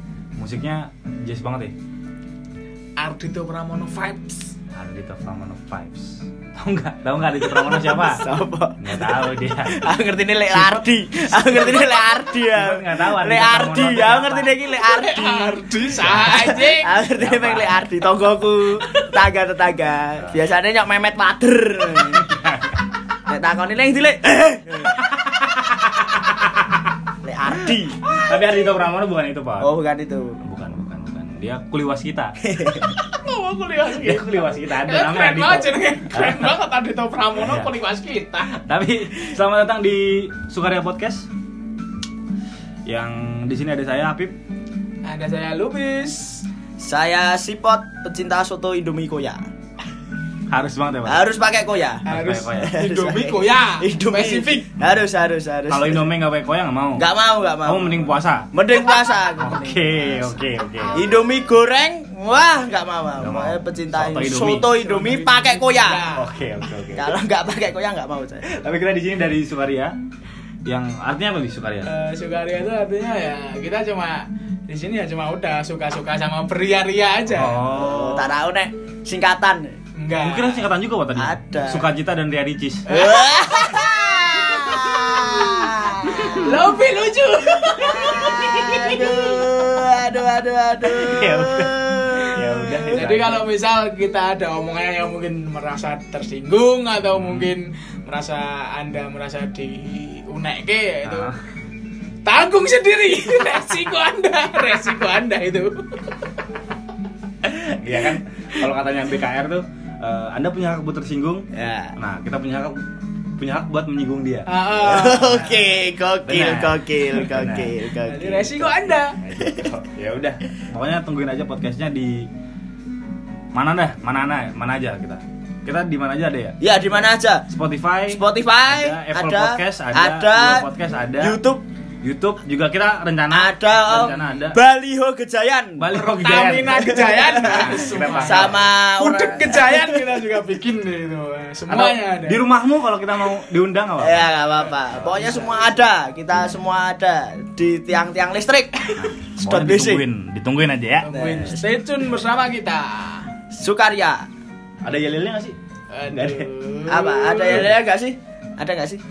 musiknya jazz banget ya Ardhito Pramono vibes. Ardhito Pramono Vibes tau nggak tau nggak Ardhito Pramono siapa Siapa? nggak tahu dia Aku ngerti ini Lek Ardi. Aku ngerti ini Lek Ardi ya. Gua nggak tahu Ardhito Lek Ardi. Pramono Ya apa. aku ngerti ini Lek Ardi. Ardi saja. Aku ngerti ini Lek Ardi. Tonggoku, tetangga tetangga. Biasanya nyok memet wader. Lek takon ini yang dilek. Eh. Lek Ardi. tapi Ardhito Pramono bukan itu pak Oh bukan itu. bukan bukan bukan dia kuliwas kita Mau kuliah lagi. dia kuliwas kita ada Keren namanya banget Ardhito jenenge. Keren banget Ardhito Pramono Iya. kuliah kita. Tapi selamat datang di Sukarya Podcast. Yang di sini ada saya Apip. Ada saya Lubis. Saya Sipot pecinta soto Indomie Koya. Harus banget ya, Pak. Harus pakai Koya. Harus Apa ya, apa ya? Indomie koya. Indomie. Spesifik. Harus harus harus. Kalau Indomie nggak pakai koya nggak mau. Gak mau, gak mau. Kamu mending puasa. Oh, Mending puasa. aku mending Oke, puasa. oke, oke. Indomie goreng, wah gak mau. Nggak Gak mau. mau. Pecinta Soto Indomie. Indomie. soto Indomie pakai koya. Oke, oke, oke. Kalau nggak pakai koya nggak mau saya. Tapi kita di sini dari Sukarya. Yang artinya apa di Sukarya? Eh, Sukaria itu artinya ya kita cuma di sini ya cuma udah suka-suka sama beria-ria aja. Oh. Tak tahu nek singkatan. Enggak. Mungkin ada singkatan juga Pak tadi. Ada. Sukacita dan Ria Ricis. Lebih lucu. aduh, aduh, aduh, aduh. Ya udah. Ya udah, ya Jadi kalau misal kita ada omongan yang mungkin merasa tersinggung Hmm. atau mungkin merasa anda merasa diunekke ya itu Ah. tanggung sendiri resiko anda resiko anda itu Iya kan? Kalau katanya BKR tuh eh, Anda punya hak buat tersinggung. Ya. Nah, kita punya hak punya hak buat menyinggung dia. Ah, ah. Oke, gokil, Benar. gokil, Benar. gokil, jadi gokil. resiko anda ya udah pokoknya tungguin aja podcastnya di mana dah mana mana mana aja kita kita di mana aja ada ya Ya di mana aja? Spotify Spotify, ada Apple ada- Podcast ada, ada, Google Podcast ada YouTube YouTube juga kita rencana ada, Om. rencana ada Baliho Gejayan Balik ke Pertamina Gejayan sama Gudeg orang Gejayan kita juga bikin deh itu semuanya ada di rumahmu kalau kita mau diundang apa Ya nggak apa-apa. Pokoknya semua ada, kita semua ada di tiang-tiang listrik. Sedot Pokoknya basic. ditungguin ditungguin aja ya Tungguin. stay tune bersama kita Sukarya. ada yelilnya nggak sih Nggak ada. Aduh. Apa? Ada yang ada nggak sih? Ada nggak sih?